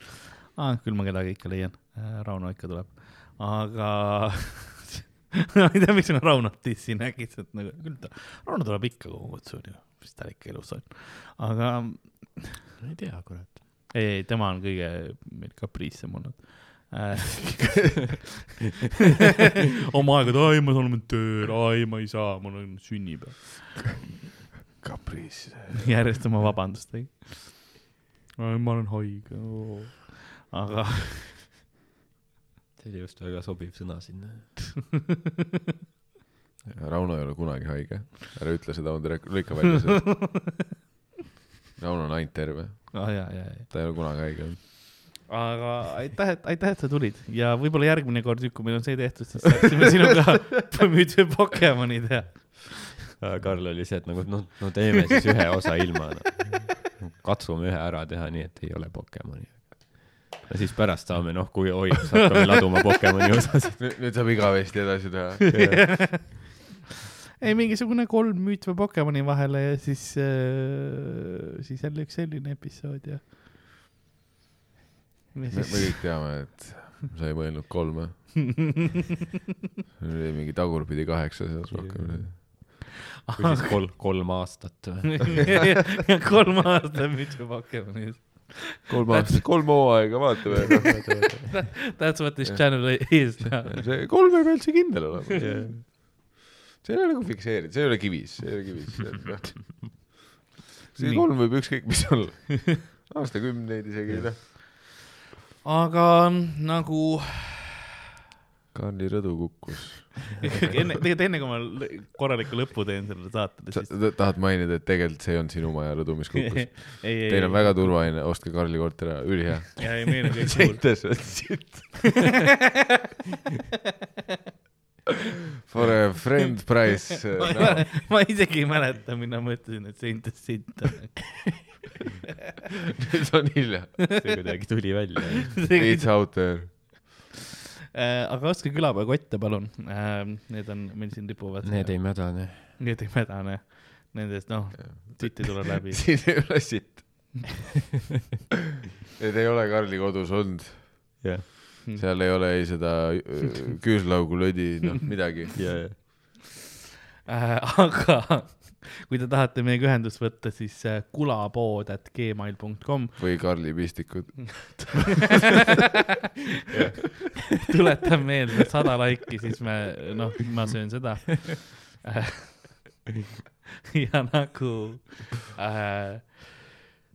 ah,. küll ma kedagi ikka leian. Rauno ikka tuleb. aga ma ei tea, miks ma Raunot dissin äkitselt nagu, küll ta, Rauno tuleb ikka, kui ma kutsun ju, mis tal ikka elus on. aga ma ei tea, kurat. ei, ei, tema on kõige meil kapriissem olnud äh,. oma aega, et ai, ma olen tööl, ai, ma ei saa, mul on sünnipäev. kapriis. järjest oma vabandustega. ma olen haige. aga see oli just väga sobiv sõna sinna. Rauno ei ole kunagi haige. ära ütle seda, on direkt, lõika välja see. Rauno on ainult terve, ah,, ja, ja, ja. ta ei ole kunagi haige olnud. Aga aitäh, et, aitäh, et sa tulid ja võib-olla järgmine kord, kui meil on see tehtud, siis saaksime sinuga see Pokemoni teha. Karl oli see, et nagu noh, no teeme siis ühe osa ilma no.. katsume ühe ära teha nii, et ei ole Pokemoni. ja siis pärast saame, noh, kui oi, siis hakkame laduma Pokemoni osasid. nüüd, nüüd saab igavesti edasi teha. ei, mingisugune kolm müüt või Pokemoni vahele ja siis äh,, siis jälle üks selline episood ja. me, me siis kõik teame, et sa ei mõelnud kolme. oli mingi tagurpidi kaheksa seas rohkem. või siis kolm, kolm aastat või? kolm aastat mütsi Pokemonis. kolm aastat, kolm hooaega, vaatame. That's what this channel is now. see kolm ei pea üldse kindel olema. see ei ole nagu fikseeritud, see ei ole kivis, see ei ole kivis. see Nii. kolm võib ükskõik mis olla. aastakümneid isegi, noh. Aga nagu Karli rõdu kukkus. enne, tegelikult enne kui ma korraliku lõpu teen sellele saatele, sa siis ta- tahad mainida, et tegelikult see on sinu maja rõdu, mis kukkus? ei, ei, Teil on väga turvaline, ostke Karli korter ära, ülihea. ja ei meil on kõik cool. For a friend price no.. ma isegi ei mäleta, mida ma ütlesin, et seintes sitt on. nüüd on hilja. see kuidagi tuli välja. It's out there. Äh, aga ostke külapäevakotte, palun. Need on meil siin ripuvad. Need ei mädane. Need ei mädane. Nendest, noh, sitt ei tule läbi. siin ei ole sitt. Need ei ole Karli kodus olnud, jah, seal ei ole ei seda äh, küüslaugu lödi, noh midagi. ja. Äh, aga kui te tahate meiega ühendust võtta, siis äh, kulapood at gmail.com või Karli pistikud. tuletan meelde sada laiki, siis me, noh, ma söön seda. ja nagu äh,